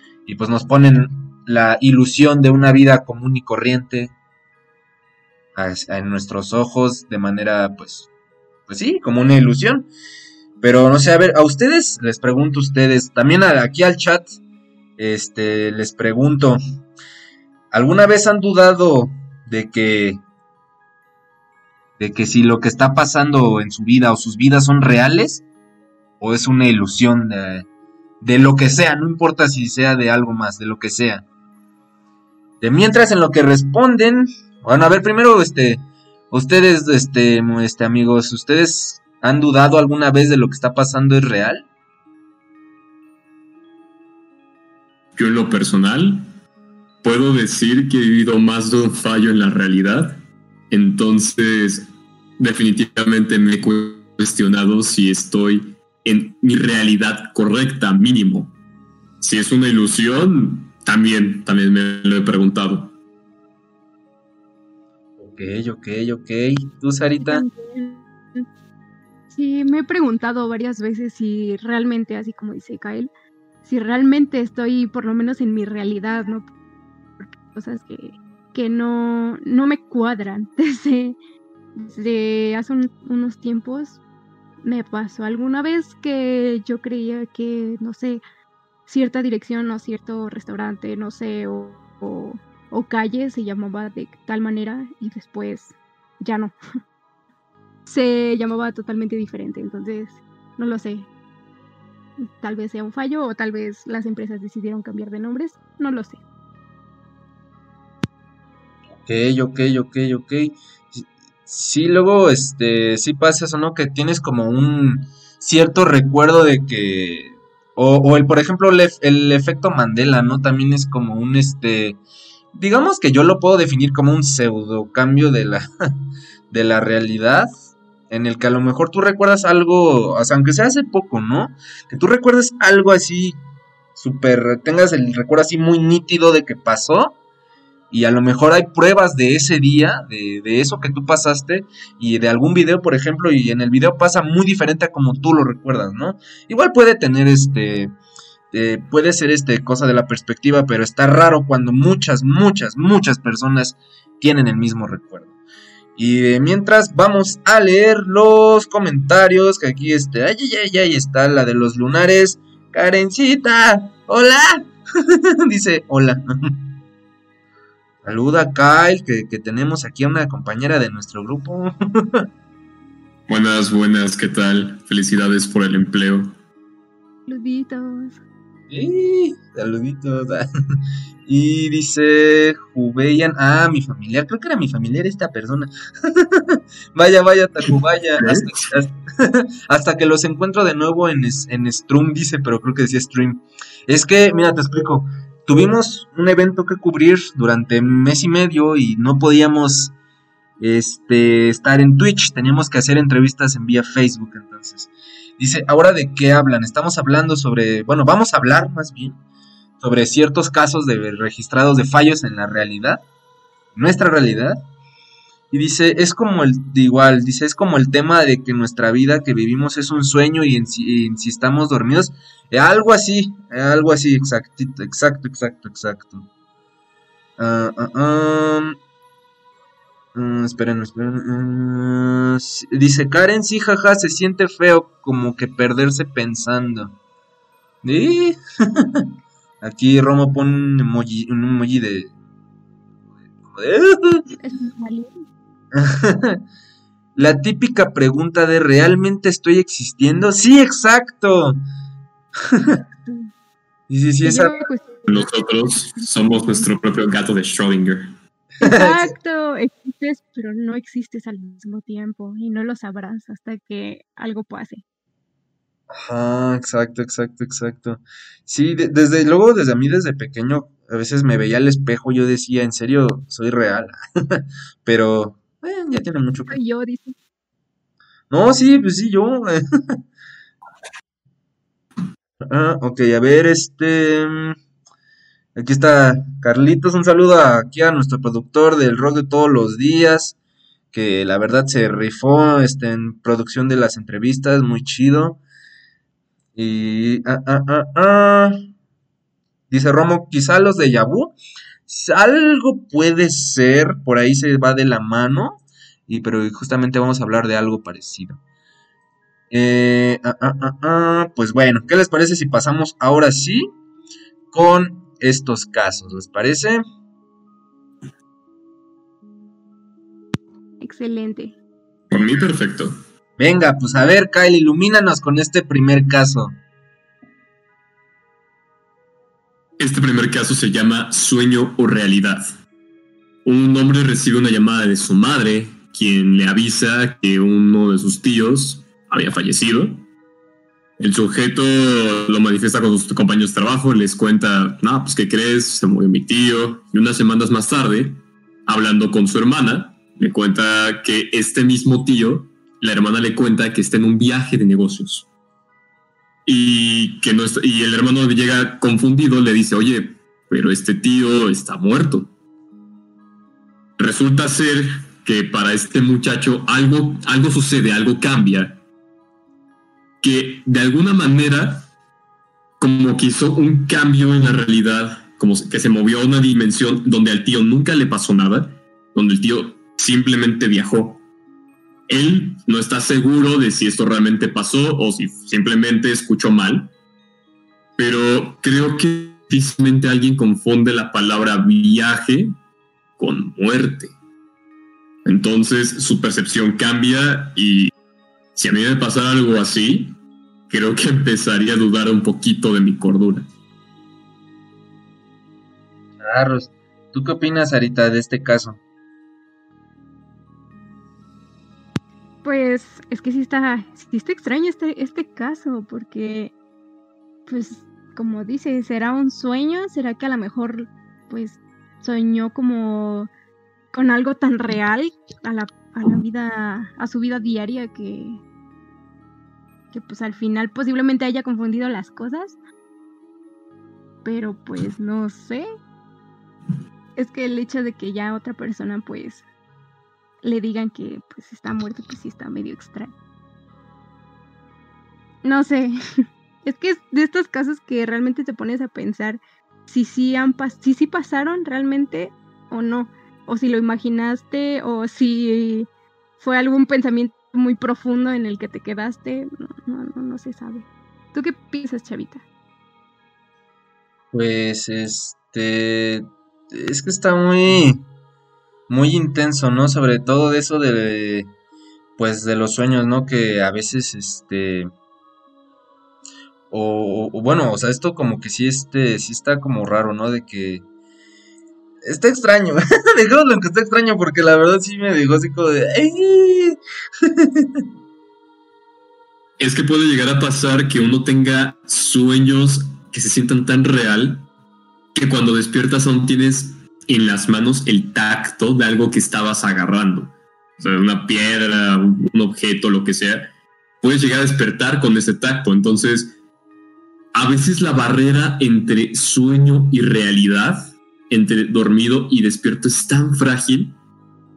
y pues nos ponen la ilusión de una vida común y corriente en nuestros ojos de manera pues pues sí, como una ilusión. Pero no sé, a ver, a ustedes les pregunto a ustedes, también aquí al chat este les pregunto, ¿alguna vez han dudado de que de que si lo que está pasando en su vida o sus vidas son reales o es una ilusión de, de lo que sea, no importa si sea de algo más, de lo que sea. De mientras en lo que responden, bueno, a ver, primero, este, ustedes, este, este, amigos, ¿ustedes han dudado alguna vez de lo que está pasando es real? Yo en lo personal puedo decir que he vivido más de un fallo en la realidad, entonces definitivamente me he cuestionado si estoy en mi realidad correcta, mínimo. Si es una ilusión, también, también me lo he preguntado. Ok, ok, ok. ¿Tú, Sarita? Sí, me he preguntado varias veces si realmente, así como dice Kyle, si realmente estoy por lo menos en mi realidad, ¿no? Porque cosas que, que no, no me cuadran. Desde, desde hace unos tiempos me pasó alguna vez que yo creía que, no sé, cierta dirección o cierto restaurante, no sé, o, o, calle se llamaba de tal manera y después ya no. se llamaba totalmente diferente, entonces no lo sé. Tal vez sea un fallo o tal vez las empresas decidieron cambiar de nombres, no lo sé. Ok, ok, ok, ok sí, luego, este, sí pasa eso, ¿no? Que tienes como un cierto recuerdo de que, o, el, por ejemplo, el, efecto Mandela, ¿no? También es como un, este, digamos que yo lo puedo definir como un pseudo cambio de la, de la realidad, en el que a lo mejor tú recuerdas algo, o sea, aunque sea hace poco, ¿no? Que tú recuerdes algo así, súper, tengas el recuerdo así muy nítido de que pasó, y a lo mejor hay pruebas de ese día, de, eso que tú pasaste y de algún video, por ejemplo, y en el video pasa muy diferente a como tú lo recuerdas, ¿no? Igual puede tener este, eh, puede ser este cosa de la perspectiva, pero está raro cuando muchas, muchas, muchas personas tienen el mismo recuerdo. Y mientras vamos a leer los comentarios, que aquí este, ay, ay, ay, está la de los lunares. Karencita, hola. Dice, hola. Saluda a Kyle, que, tenemos aquí a una compañera de nuestro grupo. buenas, buenas, ¿qué tal? Felicidades por el empleo. Saluditos. Sí, saluditos. y dice Jubeyan, ah, mi familiar, creo que era mi familiar esta persona. vaya, vaya, Tacubaya, hasta, hasta, que los encuentro de nuevo en, en Stream, dice, pero creo que decía Stream. Es que, mira, te explico tuvimos un evento que cubrir durante mes y medio y no podíamos este, estar en Twitch, teníamos que hacer entrevistas en vía Facebook, entonces. Dice, ¿ahora de qué hablan? Estamos hablando sobre, bueno, vamos a hablar más bien sobre ciertos casos de registrados de fallos en la realidad, nuestra realidad. Y dice, es como el, igual, dice, es como el tema de que nuestra vida que vivimos es un sueño y en, si estamos dormidos, algo así, algo así, exactito, exacto, exacto, exacto. Uh, esperen, esperen. Dice Karen, sí, jaja, se siente feo como que perderse pensando. Aquí Romo pone un emoji, un emoji de... La típica pregunta de ¿realmente estoy existiendo? Sí, exacto. y si, si esa... Nosotros somos nuestro propio gato de Schrödinger. Exacto, existes, pero no existes al mismo tiempo y no lo sabrás hasta que algo pase. Ajá, exacto, exacto, exacto. Sí, desde luego, desde a mí, desde pequeño, a veces me veía al espejo, yo decía, en serio, soy real. pero eh, ya tiene mucho que. Yo, dice. No, sí, pues sí, yo. ah, ok, a ver, este. Aquí está Carlitos, un saludo aquí a nuestro productor del rock de todos los días, que la verdad se rifó este, en producción de las entrevistas, muy chido. Y ah, ah, ah, ah. dice Romo, quizá los de Yabu, algo puede ser, por ahí se va de la mano, y pero justamente vamos a hablar de algo parecido. Eh, pues bueno, ¿qué les parece si pasamos ahora sí con estos casos, ¿les parece? Excelente. Por mí perfecto. Venga, pues a ver, Kyle, ilumínanos con este primer caso. Este primer caso se llama Sueño o Realidad. Un hombre recibe una llamada de su madre, quien le avisa que uno de sus tíos había fallecido el sujeto lo manifiesta con sus compañeros de trabajo, les cuenta, no, pues ¿qué crees? Se murió mi tío. Y unas semanas más tarde, hablando con su hermana, le cuenta que este mismo tío, la hermana le cuenta que está en un viaje de negocios. Y, que no y el hermano llega confundido, le dice, oye, pero este tío está muerto. Resulta ser que para este muchacho algo, algo sucede, algo cambia que de alguna manera como que hizo un cambio en la realidad, como que se movió a una dimensión donde al tío nunca le pasó nada, donde el tío simplemente viajó. Él no está seguro de si esto realmente pasó o si simplemente escuchó mal, pero creo que difícilmente alguien confunde la palabra viaje con muerte. Entonces su percepción cambia y si a mí me pasara algo así, creo que empezaría a dudar un poquito de mi cordura. Carlos, ¿tú qué opinas, Arita, de este caso? Pues es que sí está, sí está extraño este, este caso, porque, pues, como dice, ¿será un sueño? ¿Será que a lo mejor, pues, soñó como con algo tan real a la, a la vida, a su vida diaria que, que pues al final posiblemente haya confundido las cosas. Pero pues no sé. Es que el hecho de que ya otra persona pues le digan que pues está muerto pues sí está medio extraño. No sé. Es que es de estos casos que realmente te pones a pensar si sí han si sí pasaron realmente o no. O si lo imaginaste o si fue algún pensamiento muy profundo en el que te quedaste, no, no, no, se sabe. ¿Tú qué piensas, Chavita? Pues este es que está muy muy intenso, ¿no? Sobre todo de eso de pues de los sueños, ¿no? Que a veces este o, bueno, o sea, esto como que sí este sí está como raro, ¿no? De que está extraño. lo que está extraño porque la verdad sí me dejó así como de. es que puede llegar a pasar que uno tenga sueños que se sientan tan real que cuando despiertas aún tienes en las manos el tacto de algo que estabas agarrando. O sea, una piedra, un, objeto, lo que sea. Puedes llegar a despertar con ese tacto. Entonces, a veces la barrera entre sueño y realidad, entre dormido y despierto, es tan frágil